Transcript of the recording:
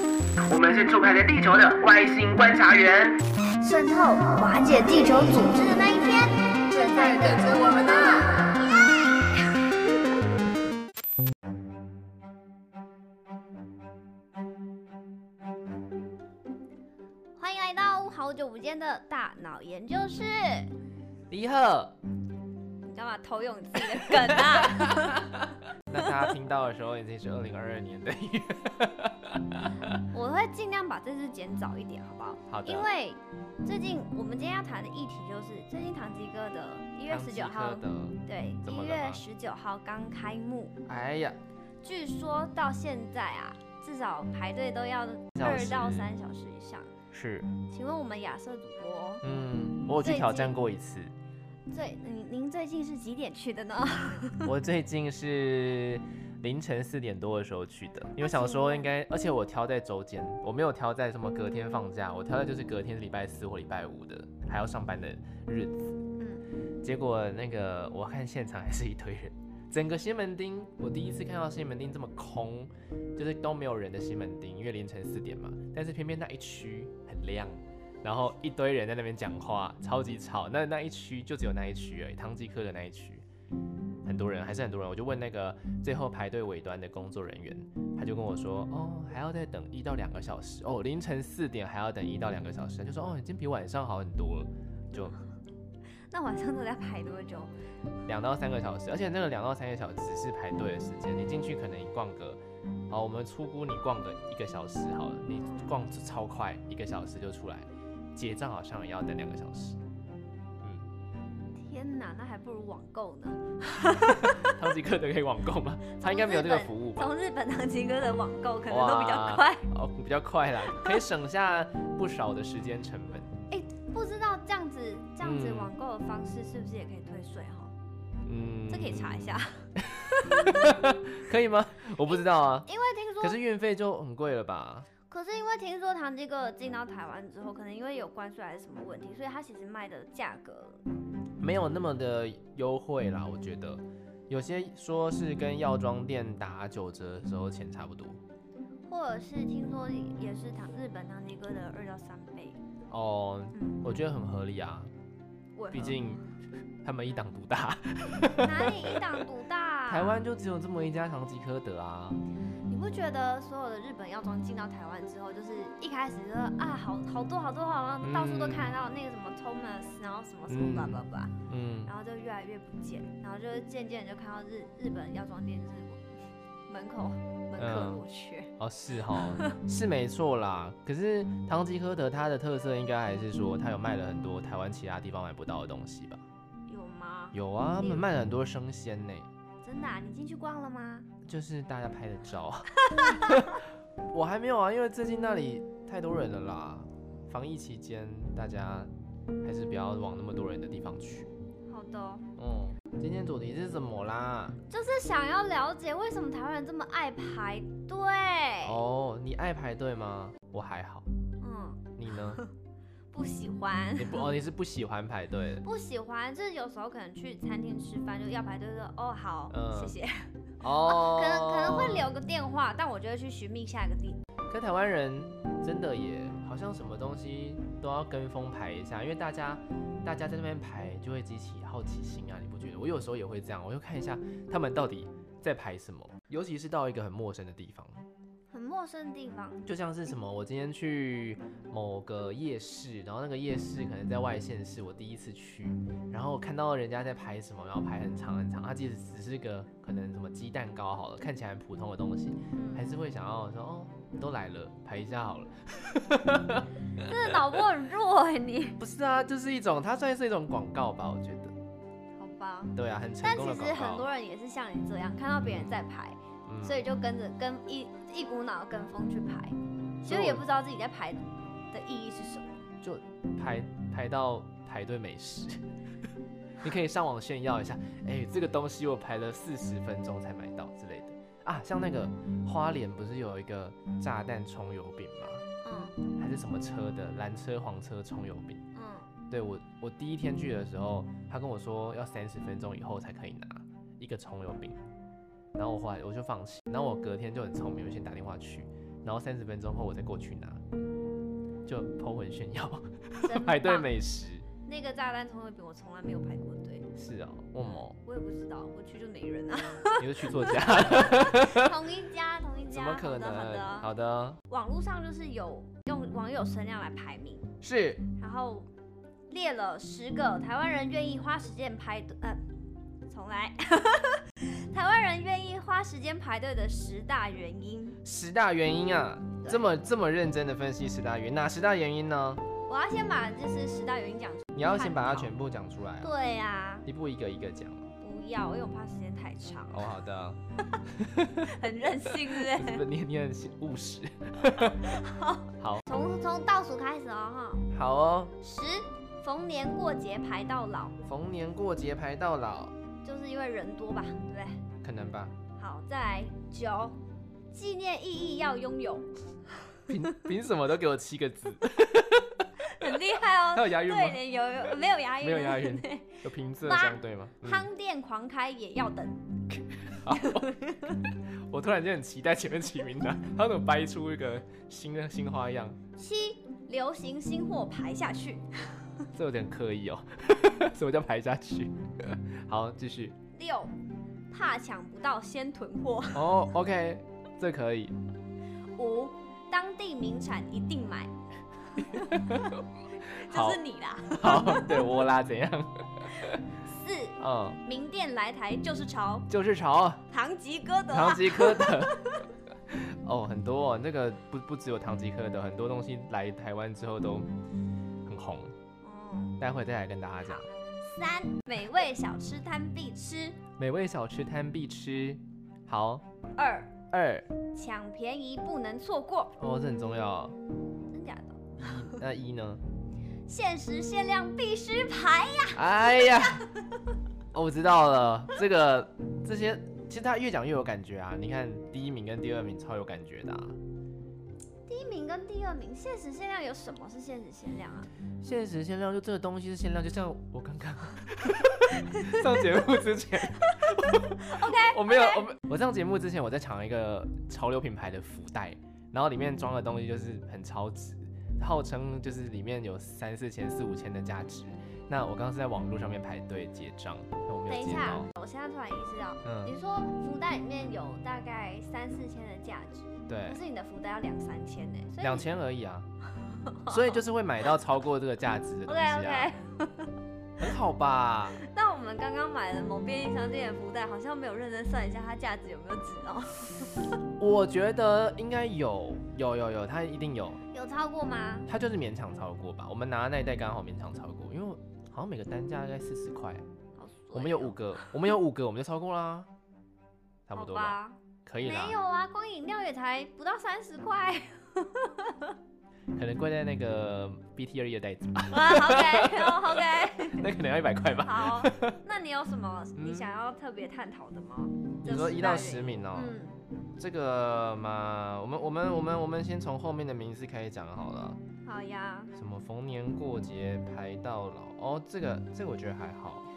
我们是驻派在地球的外星观察员。渗透瓦解地球组织的那一天正在等着我们呢。欢迎来到好久不见的大脑研究室。你好，你干嘛偷用你自己的梗啊？ 那大家听到的时候已经是二零二二年的一月。我会尽量把这次剪早一点，好不好？好的因为最近我们今天要谈的议题就是，最近唐吉诃德一月十九号唐吉诃，德，对，怎么一了月吗十九号刚开幕，哎呀，据说到现在啊，至少排队都要小二时到三小时以上。是，请问我们亚瑟主播，嗯，我有最去近挑战过 一次。最您您最近是几点去的呢？我最近是凌晨四点多的时候去的，因为想为什么说应该，而且我挑在周间，我没有挑在什么隔天放假，我挑的就是隔天礼拜四或礼拜五的还要上班的日子。嗯，结果那个我看现场还是一堆人，整个西门町，我第一次看到西门町这么空，就是都没有人的西门町，因为凌晨四点嘛。但是偏偏那一区很亮，然后一堆人在那边讲话，超级吵。那那一区就只有那一区而已，唐吉诃德那一区，很多人还是很多人。我就问那个最后排队尾端的工作人员，他就跟我说，哦，还要再等一到两个小时，哦，凌晨四点还要等一到两个小时。他就说，哦，已经比晚上好很多了，就。那晚上都在排多久？两到三个小时，而且那个两到三个小时是排队的时间，你进去可能你逛个，好，我们出估你逛个一个小时好了，你逛超快，一个小时就出来，结账好像也要等两个小时。嗯，天哪，那还不如网购呢。唐吉诃德可以网购吗？他应该没有这个服务吧？从日本唐吉诃德网购可能都比较快。哦，比较快啦，可以省下不少的时间成本。不知道这样子这样子嗯网购的方式是不是也可以退税哈？嗯，这可以查一，下，可以吗？我不知道啊，因为听说可是运费就很贵了吧？可是因为听说唐吉诃德进到台湾之后，可能因为有关税还是什么问题，所以它其实卖的价格，没有那么的优惠啦，我觉得有些说是跟药妆店打九折的时候钱差不多或者是听说也是唐日本唐吉诃德二到三倍。哦，嗯，我觉得很合理啊，为何毕竟他们一党独大，哪里一党独大、 台，湾就只有这么一家唐吉诃德啊，你不觉得所有的日本药妆进到台湾之后，就是一开始就说啊，好好多好多好多，嗯到处都看得到那个什么 Thomas，然后什么什么嗯吧吧吧，嗯，然后就越来越不见，然后就渐渐就看到日日本药妆店就是门口门可嗯罗雀。哦是哈，是没错啦。可是唐吉诃德它的特色应该还是说它有卖了很多台湾其他地方买不到的东西吧？有吗？有啊，他们卖了很多生鲜呢、真的、啊？你进去逛了吗？就是大家拍的照。 我还没有啊，因为最近那里太多人了啦。防疫期间，大家还是不要往那么多人的地方去。好的哦、嗯，今天主题是什么啦？就是想要了解为什么台湾人这么爱排队。哦，你爱排队吗？我还好，嗯，你 呢？不喜欢， 你不哦，你是不喜欢排队的不喜欢，就是有时候可能去餐厅吃饭就要排队，就说哦好，嗯谢谢。哦可能可能会。留个电话，但我就会去寻觅下一个地。可台湾人真的也好像什么东西都要跟风排一下，因为大家大家在那边排就会激起好奇心啊，你不觉得？我有时候也会这样，我就看一下他们到底在排什么，尤其是到一个很陌生的地方，很陌生的地方，就像是什么，我今天去某个夜市，然后那个夜市可能在外县市，我第一次去，然后看到人家在排什么，然后排很长很长，它即使只是个可能什么鸡蛋糕好了，看起来很普通的东西，还嗯，是会想要说哦，都来了，排一下好了。嗯真 的脑波很弱哎、你。不是啊，就是一种，它算是一种广告吧，我觉得。好吧，对啊，很成但功其的实广告。很多人也是像你这样，看到别人在排，嗯所以就跟着跟一一股脑跟风去排，其嗯所以实我也不知道自己在排的意义是什么。就排排到排队美食， 你可以上网炫耀一下，哎、这个东西我排了四十分钟才买到之类的啊。像那个花莲不是有一个炸弹葱油饼吗？嗯还是什么车的蓝车黄车葱油饼？嗯，对我我第一天去的时候，他跟我说要三十分钟以后才可以拿一个葱油饼，然后我后来我就放弃，然后我隔天就很聪明，我先打电话去，然后三十分钟后我再过去拿，就 po 文炫耀 真排队棒美食。那个炸弹葱油饼我从来没有排过队，是哦，我某，我也不知道，我去就没人啊。你是去作家了？ 同一家，同一家，怎么可好的，能？好的。好的，网络上就是有用网友声量来排名，是然后列了十个台湾人愿意花时间排队，呃，重来， 台湾人愿意花时间排队的十大原因。十大原因啊，对这么这么认真的分析十大原因，哪十大原因呢？我要先把就是十大原因讲出。你要先把它看全部讲出来啊，对呀、一步一个一个讲。不要，因为我怕时间太长，哦，好的，很任性，对不 对是不？是你你很务实？好 从从倒数开始哦，哈，好哦，十逢年过节排到老，逢年过节排到老，就是因为人多吧，对不对？可能吧？好，再来九，纪念意义要拥 有，凭 凭什么都给我七个字？很厉害 哦。它有押韵吗对联有有没有押韵？没有押韵对有平仄妈相对吗？嗯，夯店狂开也要等，我突然间很期待前面起名的，他怎么掰出一个新的新花样？七流行新货排下去，这有点刻意哦。 什么叫排下去？好，继续。六怕抢不到先囤货，哦、o k 这可以。五当地名产一定买，就好是你啦。好，对我啦，怎样？四嗯，名店来台就是潮，就是潮，堂吉诃德唐啊，吉诃德。哦，很多、哦，那个不不只有唐吉诃德，很多东西来台湾之后都很红。哦，待会再来跟大家讲好。三美味小吃摊必吃，美味小吃摊必吃。好，二二抢便宜不能错过，哦，这很重要哦。真假的？那一呢？限时限量必须排，哎呀， 哦，我知道了，这个这些其实他越讲越有感觉啊。你看第一名跟第二名超有感觉的、啊。第一名跟第二名，限时限量有什么是限时限量啊？限时限量就这个东西是限量，就像我 刚刚上节目之前，OK，我没有，我没我上节目之前我在抢一个潮流品牌的福袋，然后里面装的东西就是很超值，号称就是里面有三四千、四五千的价值。那我刚刚是在网络上面排队结账，但我没等有一结下到。，我现在突然意识到，嗯，你说福袋里面有大概三四千的价值，对可，是你的福袋要两三千呢，所以两千而 已啊，所以就是会买到超过这个价值的东西 OK 啊 OK，很好吧？ 那我们刚刚买的某便利商店的福袋，好像没有认真算一下它价值有没有值哦，我觉得应该有，有有有，它一定有。 有超过吗？它就是勉强超过吧。我们拿的那一袋刚好勉强超过，因为我好像每个单价大概四十块，啊好衰哦我们有五个，我们有五个，我们就超过啦，差不多好吧，吧？可以啦没。有啊，光饮料也才不到三十块。可能贵在那个 BT 二一的袋子吧， 哇，OK，哦，OK，那可能要一百块吧。好。那你有什么你嗯想要特别探讨的吗？你说一到十名，名哦、嗯，这个嘛，我们我们我们我们先从后面的名字开始讲好了。好呀。什么逢年过节排到老哦，这个这个我觉得还好。